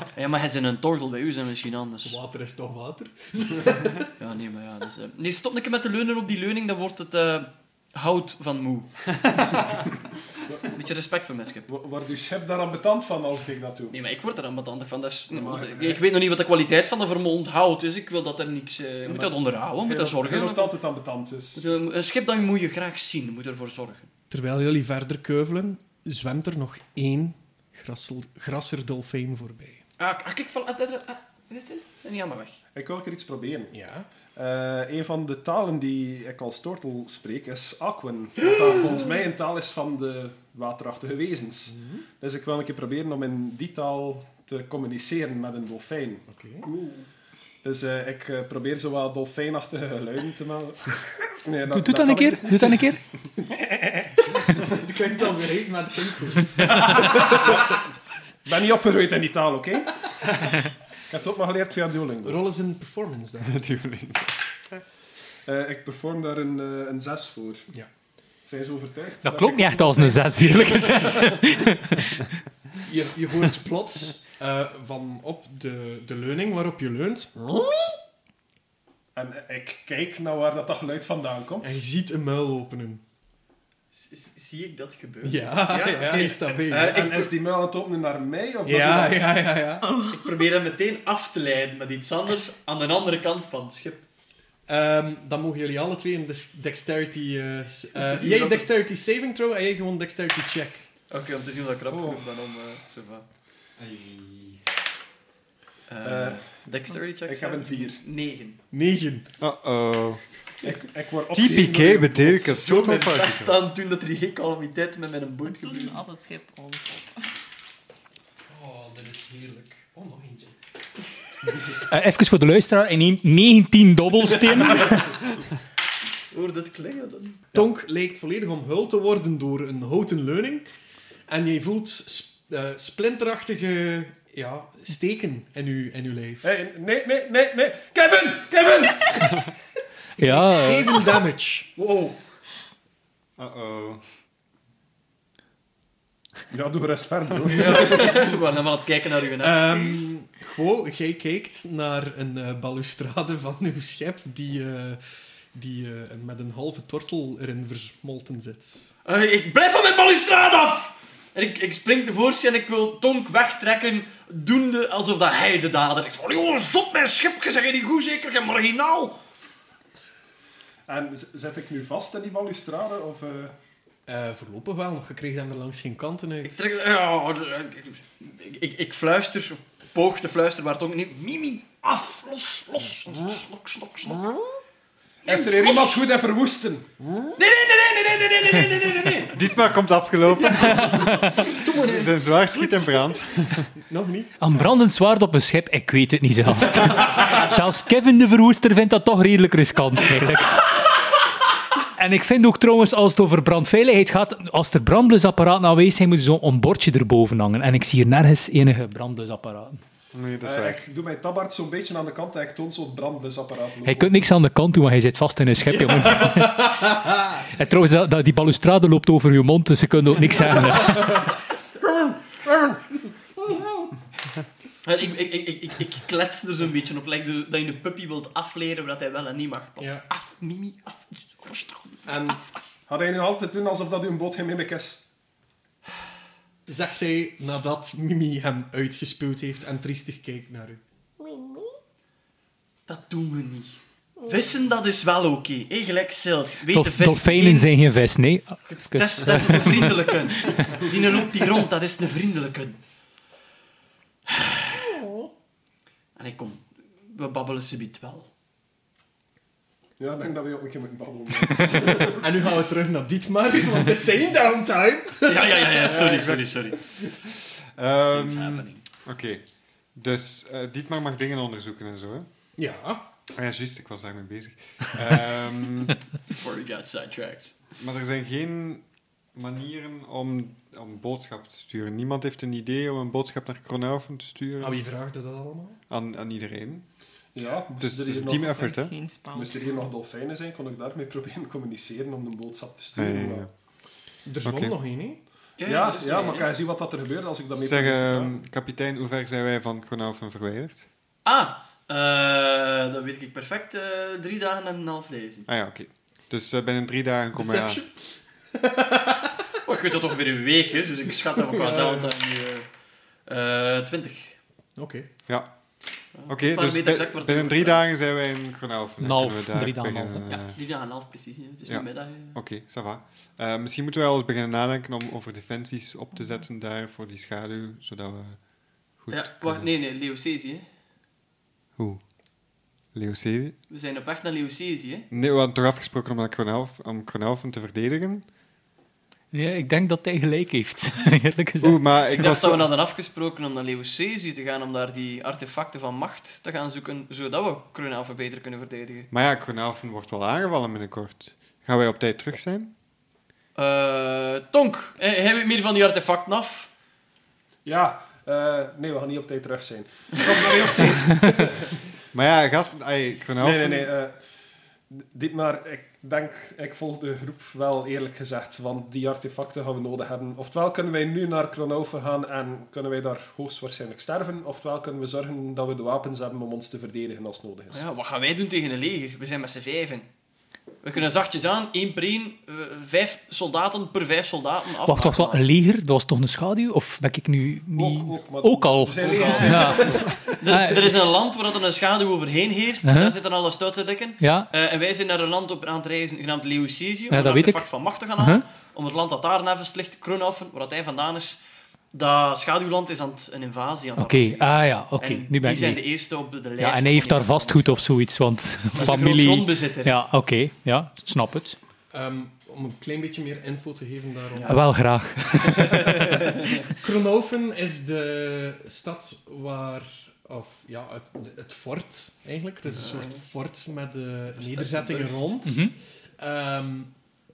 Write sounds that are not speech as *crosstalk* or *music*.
Ja, maar hij is in een tortel. Bij u zijn misschien anders. Water is toch water? Ja, nee, maar ja. Dus, eh, Nee, stop een keer met de leunen op die leuning. Dan wordt het eh, hout van moe. *laughs* Beetje respect voor mensen. Wa- Wordt uw schip daar ambetant van als ik dat doe? Nee, maar ik word er ambetantig van. Dat is, maar- ik, ik weet nog niet wat de kwaliteit van de vermolmd hout is. Ik wil dat er niks... eh, je moet maar- dat onderhouden, je moet daar zorgen. Dat altijd ambetant is. Moet- eh, Een schip dat moet je graag zien, je moet ervoor zorgen. Terwijl jullie verder keuvelen, zwemt er nog één grassel- grasserdolfijn voorbij. Ah, k- ah, kijk, val, ah, daar- ah, weet je, en niet allemaal weg. Ik wil er iets proberen. Ja. Eh, een van de talen die ik als tortel spreek is Aquen. Dat volgens mij een taal is van de waterachtige wezens. Dus ik wil een keer proberen om in die taal te communiceren met een dolfijn. Oké. Dus eh, ik eh, probeer zo wat dolfijnachtige geluiden te *laughs* maken. Nee, dat- Doe, dat doe dat een kan ik keer. dus niet. Doe dat een keer. *laughs* Het klinkt als een reet met kinkhoest. Ik ben niet opgegroeid in die taal, *laughs* oké? ik heb het ook maar geleerd via Duolingo. Rol eens in performance dan. Natuurlijk. Eh, ik perform daar een, eh, een zes voor. Ja. Zijn ze overtuigd? Dat klopt ik- niet echt als een zes, eerlijk gezegd. Je, je hoort plots eh, van op de, de leuning waarop je leunt. En eh, ik kijk naar waar dat, dat geluid vandaan komt. En je ziet een muil openen. S- s- Zie ik dat gebeuren? Ja, ja, oké. is dat bezig. Eh, en ik- is die muil aan het openen naar mij? Of ja, dat die- ja, ja, ja. Ik probeer hem meteen af te leiden met iets anders aan de andere kant van het schip. Ehm, dan mogen jullie alle twee een dex- dexterity... eh, s- eh, Het is jij hier ook- dexterity saving throw en jij gewoon dexterity check. Oké, om te zien of ik krap Oh. genoeg ben om... eh zo van. Eh, Eh, dexterity check. ik heb een vier. 9. 9. Uh-oh. Ik, ik word opgegeten door TPK een betekent een Zo total mijn party. best aan toen dat er geen calamiteit met mijn boot Toen gebeurde. had het schip ons op. Oh, dat is heerlijk. Oh, nog eentje. Eh, even voor de luisteraar. Hij neemt 19 dobbelstenen. Hoor dat klinken dan? Tonk lijkt volledig omhuld te worden door een houten leuning. En je voelt sp- eh, splinterachtige ja, steken in je, in uw lijf. Hey, nee, nee, nee, nee. Kevin! Kevin! Ja, eh, 7 damage. Wow. Uh-oh. Ja, doe rest verder. hoor. We waren aan het kijken naar uw naam. Ehm Gewoon, jij kijkt naar een eh, balustrade *laughs* van uw schep die, eh, die eh, met een halve tortel erin versmolten zit. Eh, ik blijf van mijn balustrade af! En ik, ik spring tevoorschijn en ik wil Tonk wegtrekken, doende alsof dat hij de dader is. Van, joh, zot mijn schip, je zegt niet goed zeker, je marginaal. En z- zet ik nu vast in die balustrade? Of, eh, Eh, voorlopig wel, nog gekregen hem er langs geen kanten Ik, uit. trek, eh, ja, oh, ik, ik, ik, ik fluister, poog te fluisteren, maar Tonk niet. Mimi, af, los, los, slok, slok, slok. Is er hier iemand goed en verwoesten? Nee, nee, nee, nee, nee, nee, nee, nee, nee, nee, nee, nee. Dietmar komt afgelopen. *laughs* Zijn zwaard schiet in brand. Nog niet? Een brandend zwaard op een schip, ik weet het niet zelfs. *laughs* zelfs Kevin de Verwoester vindt dat toch redelijk riskant, eigenlijk. En ik vind ook trouwens, als het over brandveiligheid gaat, als er brandblusapparaten aanwezig zijn, moet er zo'n bordje erboven hangen. En ik zie hier nergens enige brandblusapparaten. Nee, dat is Eh, waar. ik doe mijn tabaard zo'n beetje aan de kant en ik toon zo'n brandblusapparaat. Hij kunt niks aan de kant doen, want hij zit vast in een schip, jongen. *laughs* en trouwens, dat, dat- die balustrade loopt over je mond, dus ze kunnen ook niks zeggen. En ik, ik, ik, ik, ik, ik klets er zo'n beetje op, like de- dat je een puppy wilt afleren wat hij wel en niet mag. Pas Ja. af, Mimi, af. Rustig. En Had hij nu altijd doen alsof dat uw boot geen mimic is? zegt hij nadat Mimi hem uitgespuwd heeft en triestig kijkt naar u. Dat doen we niet. Vissen, dat is wel oké. Hé, gelijk zilt. Weet de Dolf, vis dolfijnen geen- zijn geen vis, nee. Dat is, dat is een vriendelijke. Die loopt die rond, dat is een vriendelijke. En ik kom. We babbelen subiet wel. Ja, ik denk dat we ook een keer moeten babbelen. En nu gaan we terug naar Dietmar, want het is zijn downtime. Ja, ja, ja, ja. Sorry, sorry, sorry. Ehm, It's happening. Oké. Dus eh, Dietmar mag dingen onderzoeken en zo, hè? Ja. Ah ja, juist, ik was daarmee bezig. *laughs* Ehm, Before we got sidetracked. maar er zijn geen manieren om, om boodschap te sturen. Niemand heeft een idee om een boodschap naar Kronaufen te Aan Ah, sturen. wie vraagt dat allemaal? Aan, aan iedereen. *laughs* Ja, Dus moesten het er is hier een nog- team effort, hè? Geen spaal. Moesten er hier nog dolfijnen zijn, kon ik daarmee proberen communiceren om de boodschap te sturen. Ja, ja, ja. maar- Er zwom Oké. nog één, hè? Ja, dat ja, is- maar kan je zien wat dat er gebeurde als ik dat mee Zeg, probeer? ehm, kapitein, hoe ver zijn wij van Kronaufen verwijderd? Ah, eh, dat weet ik perfect. Eh, drie dagen en een half lezen. Ah ja, oké. Dus eh, binnen drie dagen komen wij aan. Deception? Oh, ik weet dat toch weer een week is, dus ik schat dat we qua zelf aan die... eh, eh, 20. Oké. Ja. Oké, Ik dus weet bi- exact waar het binnen over drie gaat. dagen zijn wij in Kronaufen. Een Dan half, kunnen we daar drie dagen, een beginnen, Ja, eh, drie dagen en een half precies. hè. Het is ja. nu middag. hè. Oké, ça va. Eh, misschien moeten wij al eens beginnen nadenken om over defensies op te zetten daar voor die schaduw, zodat we goed Ja, wacht, kunnen- nee, nee, Leo Cesi, hè. Hoe? Leocidi. We zijn op weg naar Leucesi, hè? Nee, we hadden toch afgesproken om, dat Kronelf, om Kronelfen te verdedigen? Nee, ik denk dat hij gelijk heeft, *laughs* eerlijk gezegd. Oeh, maar ik Ik dacht was... dat we hadden afgesproken om naar Leucesi te gaan, om daar die artefacten van macht te gaan zoeken, zodat we Kronhaven beter kunnen verdedigen. Maar ja, Kronelfen wordt wel aangevallen binnenkort. Gaan wij op tijd terug zijn? Eh Tonk, eh, hij weet meer van die artefacten af. Ja, eh, nee, we gaan niet op tijd terug *laughs* zijn. Kom maar heel steeds. Maar ja, gast... Ay, Nee, nee, nee. eh, dit maar, ik denk, ik volg de groep wel eerlijk gezegd, want die artefacten gaan we nodig hebben. Oftewel kunnen wij nu naar Kronoven gaan en kunnen wij daar hoogstwaarschijnlijk sterven, oftewel kunnen we zorgen dat we de wapens hebben om ons te verdedigen als nodig is. Ja, wat gaan wij doen tegen een leger? We zijn met z'n vijven. We kunnen zachtjes aan, één per één, eh, vijf soldaten per vijf soldaten af. Wacht, wacht, wacht. Een leger? Dat was toch een schaduw? Of ben ik nu niet... Ook, ook, maar- al. Er zijn legers. Ja, Er, is- er is een land waar dat er een schaduw overheen heerst, Eh, Uh-huh. daar zitten alle stoute lekken. ja. Eh, en wij zijn naar een land op aan het reizen genaamd Leucesi, om Ja, het dat weet artefact ik. van macht te gaan halen. Uh-huh. Om het land dat daar nevens ligt, Kroonhoffen, waar dat hij vandaan is, dat schaduwland is aan het, een invasie aan het Oké, arrangeren. ah ja, oké. En Nu ben die ik zijn mee. de eerste op de, de lijst. Ja, en hij heeft van daar iemand vastgoed of zoiets, want anders. Dat is een groot familie... grondbezitter. Ja, oké. ja, snap het. Ehm, om een klein beetje meer info te geven daarom. Wel graag. Kronoven is de stad waar, of ja, het, de- het fort eigenlijk. Het is een soort fort met de nederzettingen rond. Mhm. Ehm,